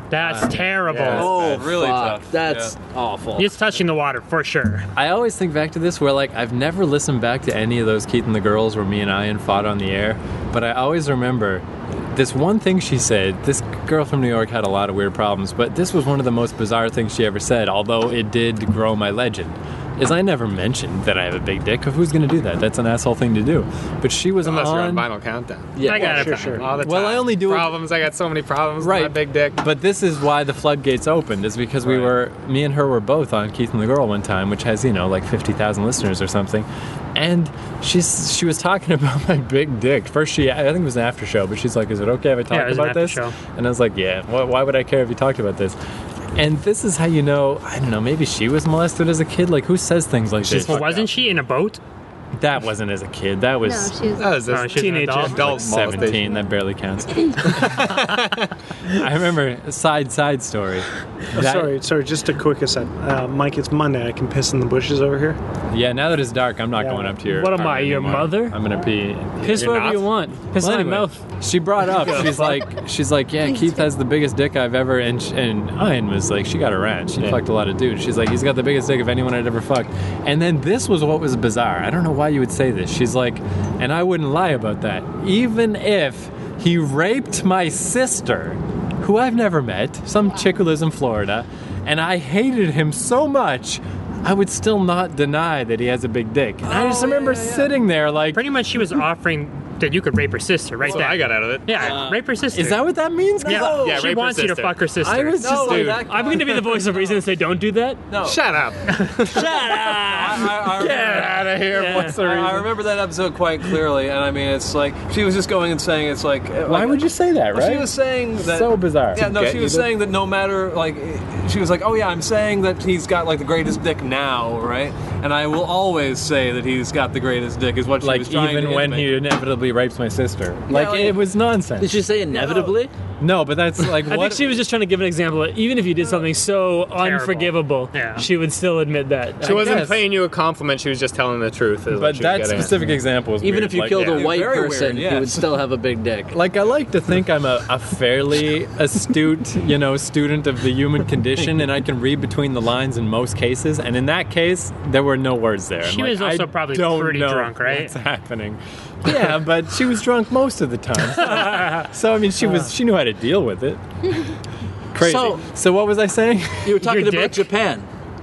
That's terrible. yeah. Oh, Oh, bad. Really fuck. tough. That's awful. It's touching the water for sure. I always think back to this where like I've never listened back to any of those Keith and the girls where me and Ian fought on the air, but I always remember this one thing she said. This girl from New York had a lot of weird problems, but this was one of the most bizarre things she ever said, although it did grow my legend. is I never mentioned that I have a big dick. Who's going to do that? That's an asshole thing to do. But she was Unless you're on on. vinyl countdown. Yeah. I got it. Sure, sure. All the Well, time. I only do it- problems. I got so many problems. with Right. My big dick. But this is why the floodgates opened, is because we Right. were, me and her were both on Keith and the Girl one time, which has, you know, like 50,000 listeners or something. And she's, she was talking about my big dick. First, she, I think it was an after show, but she's like, is it okay if I talk Yeah, it was an about after this? show. And I was like, yeah, why, why would I care if you talked about this? And this is how you know, I don't know, maybe she was molested as a kid. Like, who says things like this? Well, wasn't she in a boat? That wasn't as a kid. That No, was she was. That was No, this she's an teenage adult. adult 17. molestation. That barely counts. I remember side side story. Oh, That- sorry, sorry. Just a quick aside, uh, Mike. It's Monday. I can piss in the bushes over here. Yeah, now that it's dark, I'm not Yeah. going up to your. What am I, apartment your anymore. mother? I'm gonna pee. Piss You're wherever not? you want. Piss Well, in my anyway, mouth. She brought up. She's like, she's like, yeah, Keith has the biggest dick I've ever. And sh- and Ian was like, she got around. She fucked a lot of dudes. She's like, he's got the biggest dick of anyone I'd ever fucked. And then this was what was bizarre. I don't know why you would say this. She's like, and I wouldn't lie about that. Even if he raped my sister, who I've never met, some chick who lives in Florida, and I hated him so much. I would still not deny that he has a big dick. And I just remember sitting there like, Pretty much, she was offering that you could rape her sister, right That's what there. I got out of it. Yeah, rape her sister. is that what Oh. that means? Yeah, Cole? Yeah, she rape her wants you to sister. fuck her sister. I was just Dude, that I'm going to be the voice of reason and say, don't do that. No. Shut up. I, I, I, Get out of here. What's the I, I reason? remember that episode quite clearly, and I mean, it's like she was just going and saying, "It's like uh, Why like, would you say that, right? She was saying that So bizarre. Yeah, no, Okay. she was saying that no matter like, she was like, "Oh yeah, I'm saying that he's got like the greatest dick now, right?" And I will always say that he's got the greatest dick. Is what she like was trying even to when intimate. he inevitably rapes my sister. Like like- it was nonsense. Did you say inevitably? No, but that's like I what think she was just trying to give an example. that Even if you did something so unforgivable, Yeah. she would still admit that. She wasn't guess. paying you a compliment. She was just telling the truth. is what but she was that getting at. specific example is Even weird. if you like, killed yeah. a white Very weird, person, yeah. you would still have a big dick. like I like to think I'm a, a fairly astute, you know, student of the human condition, and I can read between the lines in most cases. And in that case, there were no words there. I'm She like, was also I probably don't pretty know drunk, right? What's happening? Yeah, but she was drunk most of the time. so I mean, she was she knew how to deal with it. Crazy. So- so what was I saying? You were talking Your about dick? Japan.